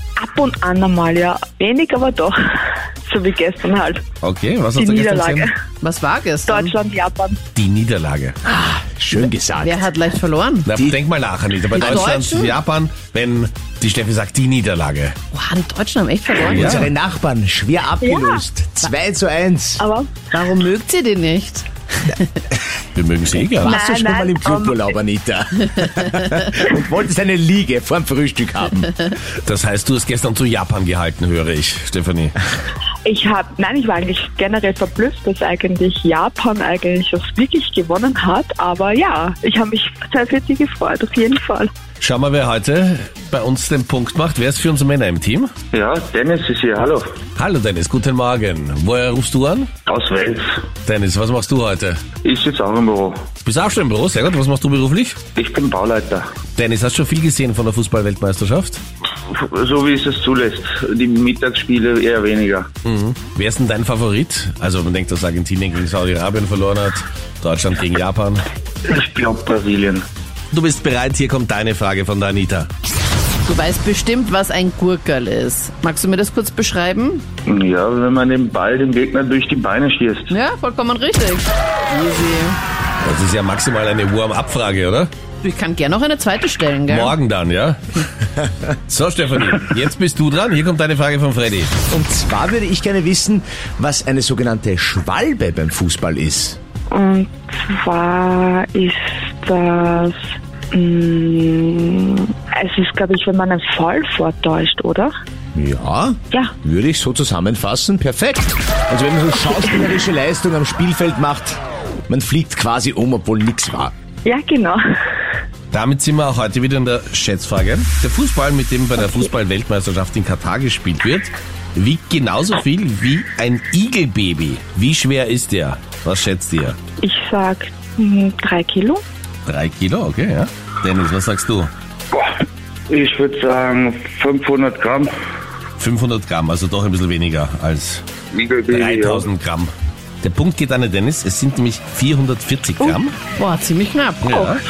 Ab und an einmal, ja. Wenig, aber doch. So wie gestern halt. Okay, was Die hast du gestern Niederlage. gesehen? Was war gestern? Deutschland, Japan. Die Niederlage. schön gesagt. Wer hat leicht verloren? Na, denk mal nach, Anita. Bei Die Deutschland, Deutschen? Japan, wenn die Steffi sagt, die Niederlage. Boah, die Deutschen haben echt verloren. Ja. Unsere Nachbarn schwer abgelöst. 2 zu 1. Aber Warum mögt ihr den nicht? Wir mögen sie eh gern. Warst du schon nein, mal im ähm, Cluburlaub, Anita? Und wolltest eine Liege vorm Frühstück haben. Das heißt, du hast gestern zu Japan gehalten, höre ich, Stefanie. ich habe, nein, ich war eigentlich generell verblüfft, dass eigentlich Japan eigentlich das wirklich gewonnen hat. Aber ja, ich habe mich sehr für sie gefreut, auf jeden Fall. Schau mal, wer heute bei uns den Punkt macht. Wer ist für uns Männer im Team? Ja, Dennis ist hier, hallo. Hallo Dennis, guten Morgen. Woher rufst du an? Aus Wels. Dennis, was machst du heute? Ich sitze auch im Büro. Bist auch schon im Büro, sehr gut. Was machst du beruflich? Ich bin Bauleiter. Dennis, hast du schon viel gesehen von der Fußball-Weltmeisterschaft? So wie es es zulässt. Die Mittagsspiele eher weniger. Wer ist denn dein Favorit? Also man denkt, dass Argentinien gegen Saudi-Arabien verloren hat, Deutschland gegen Japan. Ich glaube Brasilien. Du bist bereit, hier kommt deine Frage von der Anita. Du weißt bestimmt, was ein Gurkerl ist. Magst du mir das kurz beschreiben? Ja, wenn man den Ball dem Gegner durch die Beine schießt. Ja, vollkommen richtig. Easy. Das ist ja maximal eine Warm-up-Frage, oder? Ich kann gerne noch eine zweite stellen, gell? Morgen dann, ja? So, Stefanie, jetzt bist du dran. Hier kommt deine Frage von Freddy. Und zwar würde ich gerne wissen, was eine sogenannte Schwalbe beim Fußball ist. Und zwar ist das. mm, Es ist, glaube ich, wenn man einen Fall vortäuscht, oder? Ja, Ja. würde ich so zusammenfassen. Perfekt. Also wenn man so schauspielerische Leistung am Spielfeld macht, man fliegt quasi um, obwohl nichts war. Ja, genau. Damit sind wir auch heute wieder in der Schätzfrage. Der Fußball, mit dem bei der Fußball-Weltmeisterschaft in Katar gespielt wird, wiegt genauso viel wie ein Igelbaby. Wie schwer ist der? Was schätzt ihr? Ich sag mm, drei Kilo. Drei Kilo, okay, ja. Dennis, was sagst du? Boah. Ich würde sagen 500 Gramm. 500 Gramm, also doch ein bisschen weniger als Igelbaby, 3000 Gramm. Der Punkt geht an den Dennis, es sind nämlich 440 Gramm. Boah, ziemlich knapp. Oh, Ja.